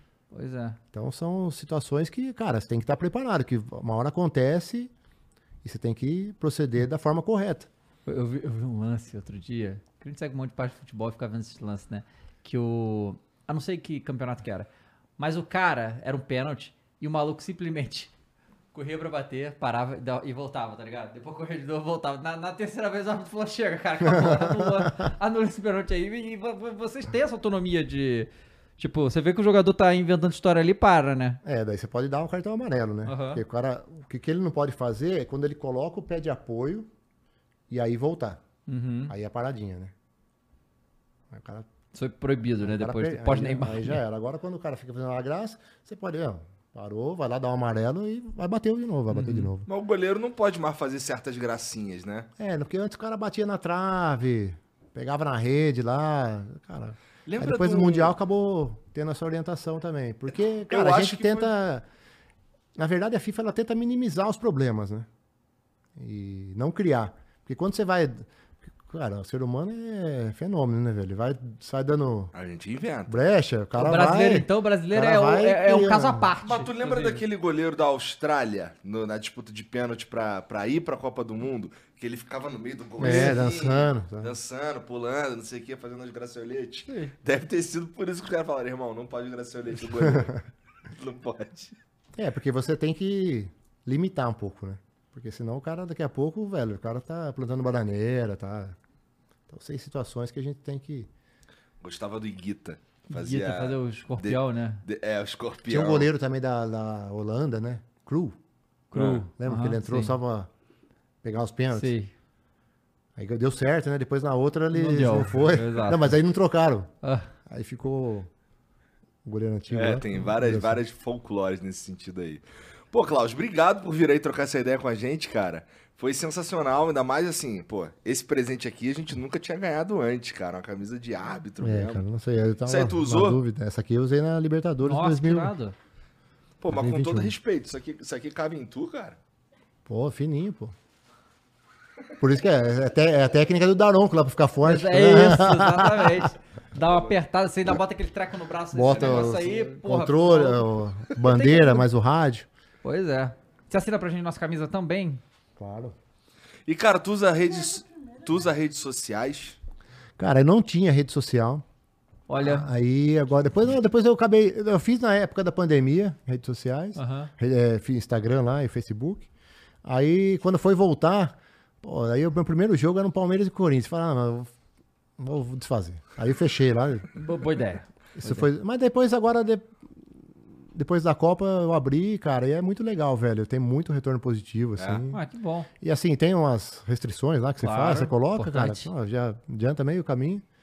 Pois é. Então são situações que, cara, você tem que estar preparado, que uma hora acontece e você tem que proceder da forma correta. Eu, vi, eu vi um lance outro dia, que a gente segue um monte de parte de futebol e fica vendo esse lance, né? Que o. Eu não sei que campeonato que era. Mas o cara era um pênalti e o maluco simplesmente corria pra bater, parava e e voltava, tá ligado? Depois corria de novo voltava. Na, na terceira vez o árbitro falou: chega, cara, acabou, anula, anula esse pênalti aí. E, vo- vocês têm essa autonomia de. Tipo, você vê que o jogador tá inventando história ali, para, né? É, daí você pode dar um cartão amarelo, né? Aham. Porque o cara, o que, que ele não pode fazer é quando ele coloca o pé de apoio e aí voltar. Uhum. Aí é paradinha, né? Aí o cara, Isso foi proibido, né? Depois per- pós aí, Neymar. aí já era. Agora quando o cara fica fazendo uma graça, você pode, ó, Parou, vai lá dar um amarelo e vai bater de novo, vai bater de Uhum. novo. Mas o goleiro não pode mais fazer certas gracinhas, né? É, porque antes o cara batia na trave, pegava na rede lá, cara. Lembra Aí depois do- do Mundial acabou tendo essa orientação também. Porque, cara, a gente tenta. Na verdade, a FIFA ela tenta minimizar os problemas, né? E não criar. Porque quando você vai. Cara, o ser humano é fenômeno, né, velho? Ele vai, sai dando A gente inventa. brecha, o cara o brasileiro, vai... então, o brasileiro é, o- vai é- é um caso à parte. Mas tu lembra inclusive. daquele goleiro da Austrália no- na disputa de pênalti pra, pra ir pra Copa do Mundo? Que ele ficava no meio do gol. É, assim, dançando, tá. Dançando, pulando, não sei o que, fazendo as graciolete. Sim. Deve ter sido por isso que os caras falaram, irmão, não pode graciolete o goleiro. não pode. É, porque você tem que limitar um pouco, né? Porque senão o cara, daqui a pouco, velho, o cara tá plantando bananeira, tá... Então, são situações que a gente tem que... Gostava do Iguita. Fazia... Fazia. fazer o escorpião, né? de- é, o escorpião. Tinha um goleiro também da, da Holanda, né? Cru. Cru. Lembra que ele entrou sim. só pra pegar os pênaltis? Sim. Aí deu certo, né? Depois na outra ele Não não, deu, foi. exato. Não, mas aí não trocaram. Ah, Aí ficou o goleiro antigo. É, lá. tem várias, várias folclores nesse sentido aí. Pô, Klaus, obrigado por vir aí trocar essa ideia com a gente, cara. Foi sensacional, ainda mais assim, pô, esse presente aqui a gente nunca tinha ganhado antes, cara. Uma camisa de árbitro É, mesmo. cara, não sei. Eu tava Isso aí tu usou? dúvida. Essa aqui eu usei na Libertadores nossa, que 2000. irado. Pô, mas com 2021. todo respeito, isso aqui, isso aqui cabe em tu, cara? Pô, fininho, pô. Por isso que é, é, te- é a técnica do Daronco lá pra ficar forte. É isso, exatamente. Dá uma apertada, você ainda bota aquele treco no braço Bota desse negócio o aí, porra. controle, bandeira, mais o rádio. Pois é. Você assina pra gente nossa camisa também? Claro. E, cara, tu usa redes, tu usa redes sociais? Cara, eu não tinha rede social. Olha. Aí agora, depois, não, depois eu acabei. Eu fiz na época da pandemia, redes sociais. É, fiz Instagram lá e Facebook. Aí quando foi voltar, pô, aí o meu primeiro jogo era no Palmeiras e Corinthians. Falei, ah, mas eu vou, vou desfazer. Aí eu fechei lá. Bo- Boa ideia. Isso foi, mas depois agora, de- depois da Copa, eu abri, cara, e é muito legal, velho. Tem muito retorno positivo, assim. Ah, que bom. E assim, tem umas restrições lá que você Claro, faz, você coloca, importante. cara, já adianta meio caminho.